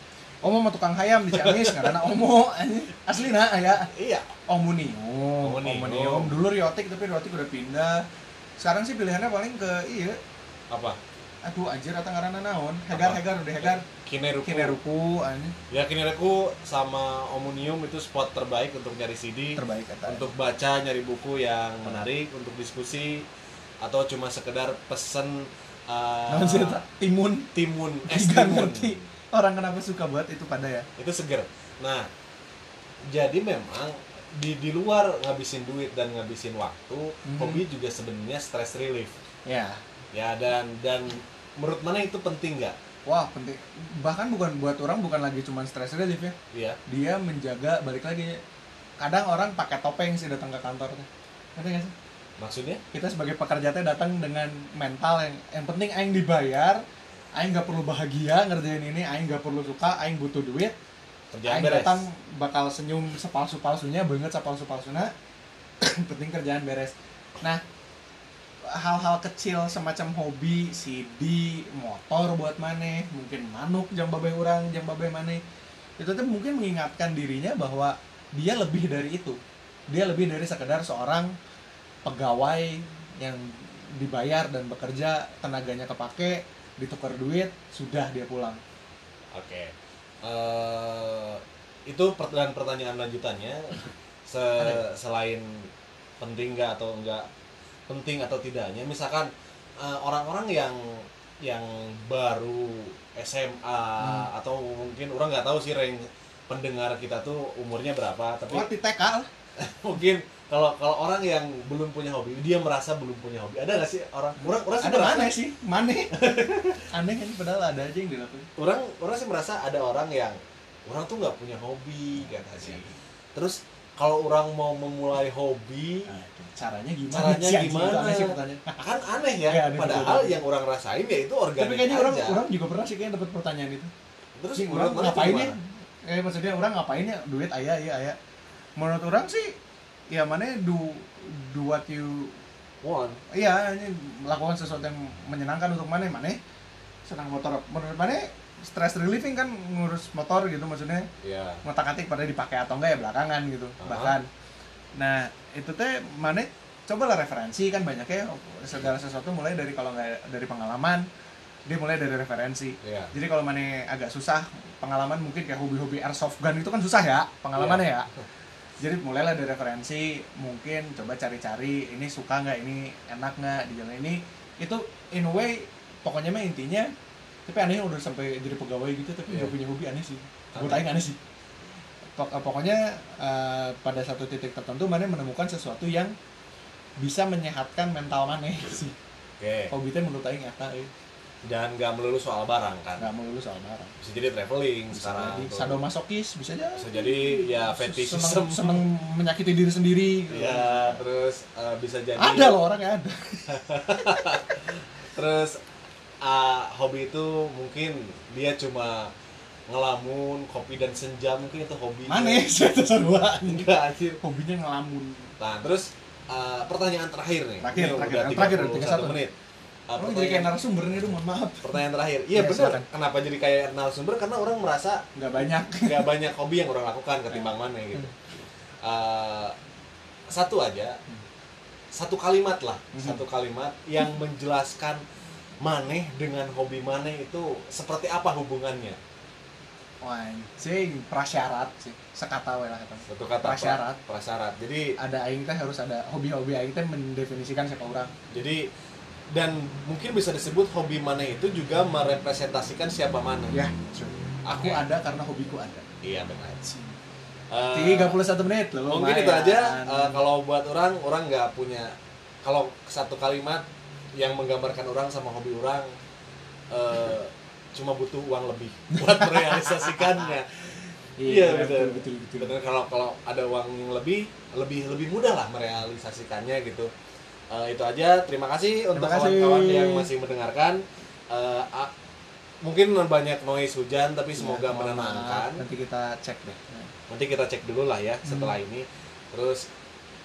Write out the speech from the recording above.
Omo mah tukang hayam di Ciamis karena Omo anjing. asli nah ya iya Omonium Omonium. dulu Riotik tapi Riotik udah pindah sekarang sih pilihannya paling ke iya apa aduh anjir atau karena naon hegar Apa? hegar udah hegar Kineruku. kineruku anjing ya Kineruku sama Omonium itu spot terbaik untuk nyari CD terbaik kata untuk baca nyari buku yang menarik untuk diskusi atau cuma sekedar pesen uh, naon sih eta? timun timun es Gak timun ngerti. orang kenapa suka buat itu pada ya itu seger nah jadi memang di di luar ngabisin duit dan ngabisin waktu Mhm. hobi juga sebenarnya stress relief ya Ya dan dan menurut mana itu penting nggak? wah penting bahkan bukan buat orang bukan lagi cuman stress relief ya Ya. dia menjaga balik lagi kadang orang pakai topeng sih datang ke kantor tuh. ngerti nggak sih Maksudnya? kita sebagai pekerja teh datang dengan mental yang yang penting aing dibayar aing nggak perlu bahagia ngerjain ini aing nggak perlu suka aing butuh duit Kerjaan aing beres. datang bakal senyum sepalsu palsunya banget sepalsu palsunya penting kerjaan beres nah hal-hal kecil semacam hobi CD motor buat maneh mungkin manuk jam babe orang jam babe maneh itu tuh mungkin mengingatkan dirinya bahwa dia lebih dari itu dia lebih dari sekedar seorang pegawai yang dibayar dan bekerja tenaganya kepake ditukar duit sudah dia pulang Oke. Eh, itu pertanyaan-pertanyaan lanjutannya Se- selain penting nggak atau enggak penting atau tidaknya misalkan eh, orang-orang yang yang baru SMA Hmm. atau mungkin orang nggak tahu sih range pendengar kita tuh umurnya berapa tapi Wah, di TK lah. mungkin kalau kalau orang yang belum punya hobi dia merasa belum punya hobi ada nggak sih orang orang orang sih ada merasa- mana sih maneh aneh kan padahal ada aja yang dilakuin orang orang sih merasa ada orang yang orang tuh nggak punya hobi kata sih Iya. terus kalau orang mau memulai hobi Nah, caranya gimana Caranya sih, anjing? Itu gimana? aneh sih pertanyaan. kan aneh ya, Ya, aneh, padahal betul-betul. yang orang rasain ya itu tapi organik kayaknya aja orang orang juga pernah sih kayaknya dapat pertanyaan itu terus Sih, menurut orang mana itu ngapain ya gimana? eh maksudnya orang ngapain ya duit ayah iya ayah menurut orang sih ya mana do do what you One. iya ini melakukan sesuatu yang menyenangkan untuk mana mana senang motor menurut mana stress relieving kan ngurus motor gitu maksudnya Ya. ngotak atik pada dipakai atau enggak ya belakangan gitu Aha. bahkan nah itu teh mana cobalah referensi kan banyaknya segala sesuatu mulai dari kalau nggak dari pengalaman dia mulai dari referensi Ya. jadi kalau mana agak susah pengalaman mungkin kayak hobi-hobi airsoft gun itu kan susah ya pengalamannya ya. Jadi mulailah dari referensi mungkin coba cari-cari ini suka nggak ini enak nggak di jalan ini itu in a way pokoknya mah intinya tapi aneh udah sampai jadi pegawai gitu tapi Iya. nggak punya hobi aneh sih. Gue Aneh. tanya aneh sih. Pok- Pokoknya eh, pada satu titik tertentu mana menemukan sesuatu yang bisa menyehatkan mental mana gitu sih. Oke. Hobi teh menurut aing eta euy. Dan nggak melulu soal barang kan. Nggak melulu soal barang. Bisa jadi traveling bisa sekarang. jadi tuh. sadomasokis bisa jadi Bisa jadi ya fetishism. seneng, seneng menyakiti diri sendiri gitu. Ya, terus eh, bisa jadi ada loh orang yang ada Terus ah, hobi itu mungkin dia cuma ngelamun, kopi dan senja mungkin itu hobi. mana ya saya tuh sarua Enggak anjir. hobinya ngelamun Nah, terus ah, pertanyaan terakhir nih. Terakhir, Ini terakhir, udah yang terakhir, 31 31. menit. Ah, orang Oh, jadi kayak pertanyaan, narasumber nih aduh, mohon maaf pertanyaan terakhir. Iya, Iya, benar. silakan. Kenapa jadi kayak narasumber? Karena orang merasa nggak banyak Hmm. nggak banyak hobi yang orang lakukan ketimbang mana gitu. Eh, satu aja, satu kalimat lah, Mhm. satu kalimat yang menjelaskan maneh dengan hobi maneh itu seperti apa hubungannya? Wah, anjing prasyarat sih sekata we lah kata Satu kata pra- Prasyarat. prasyarat. Jadi ada aing teh harus ada hobi-hobi aing teh mendefinisikan siapa orang jadi dan mungkin bisa disebut hobi maneh itu juga merepresentasikan siapa maneh. ya true. aku Oke. ada karena hobiku ada Iya benar. Eh, 31 menit loh mungkin lumayan. itu aja eh, kalau buat orang orang nggak punya kalau satu kalimat yang menggambarkan orang sama hobi orang eh, cuma butuh uang lebih buat merealisasikannya iya, iya betul betul. betul betul benar kalau kalau ada uang yang lebih lebih lebih mudah lah merealisasikannya gitu Eh, itu aja terima kasih untuk kasih. kawan-kawan yang masih mendengarkan Eh, a- mungkin banyak noise hujan tapi semoga Ya, mohon maaf. menenangkan nanti kita cek deh nanti kita cek dulu lah ya setelah ini terus